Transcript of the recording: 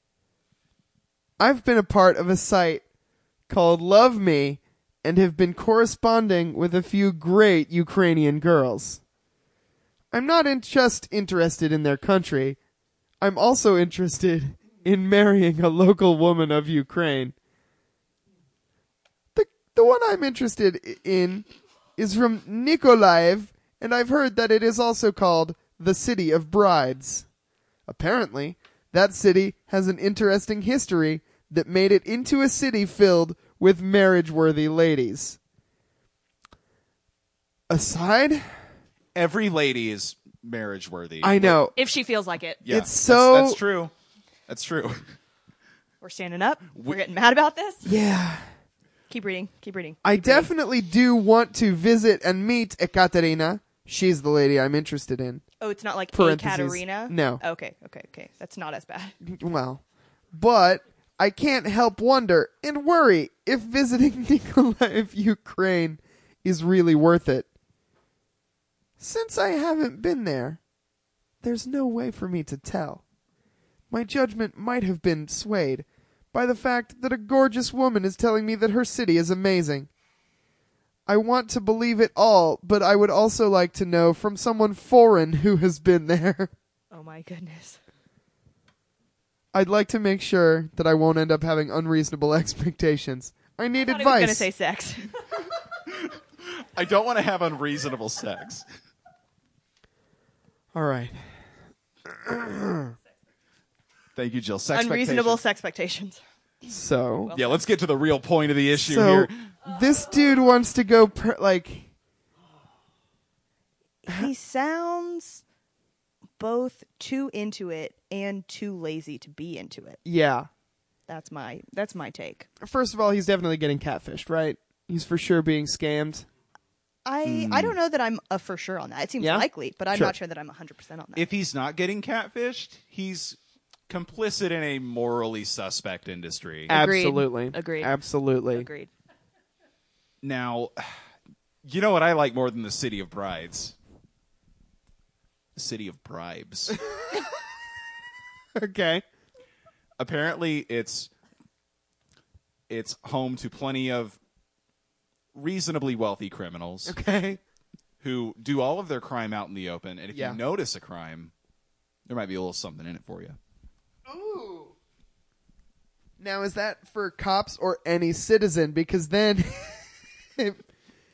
I've been a part of a site called Love Me and have been corresponding with a few great Ukrainian girls. I'm not in- just interested in their country, I'm also interested in marrying a local woman of Ukraine. The the one I'm interested i- in is from Nikolaev, and I've heard that it is also called the City of Brides. Apparently, that city has an interesting history that made it into a city filled with marriage-worthy ladies. Aside, Every lady is marriage worthy. I know If she feels like it. Yeah, It's that's- so- that's true. That's true. We're standing up. We're getting mad about this. Yeah. Keep reading. Keep reading. I definitely do want to visit and meet Ekaterina. She's the lady I'm interested in. Oh, it's not like a Parentheses. Katerina. No. Okay. Okay. Okay. That's not as bad. Well, but I can't help wonder and worry if visiting Nikolaev, Ukraine is really worth it. Since I haven't been there, there's no way for me to tell. My judgment might have been swayed by the fact that a gorgeous woman is telling me that her city is amazing. I want to believe it all, but I would also like to know from someone foreign who has been there. Oh my goodness. I'd like to make sure that I won't end up having unreasonable expectations. I need I thought he was advice. gonna say sex. I don't want to have unreasonable sex. All right. Thank you, Jill. Sex Unreasonable sex expectations. So, Yeah, let's get to the real point of the issue so here. this dude wants to go per- like he sounds both too into it and too lazy to be into it. yeah. That's my that's my take. First of all, he's definitely getting catfished, right? He's for sure being scammed. I I don't know that I'm uh, for sure on that. It seems Yeah? likely, but I'm Sure. not sure that I'm 100% on that. If he's not getting catfished, he's complicit in a morally suspect industry. Agreed. Absolutely. Agreed. Absolutely. Agreed. Now, you know what I like more than the City of Brides? The City of Bribes. Okay. Apparently, it's it's home to plenty of reasonably wealthy criminals Okay. who do all of their crime out in the open. And if Yeah. you notice a crime, there might be a little something in it for you. Ooh. Now is that for cops or any citizen? Because then, it,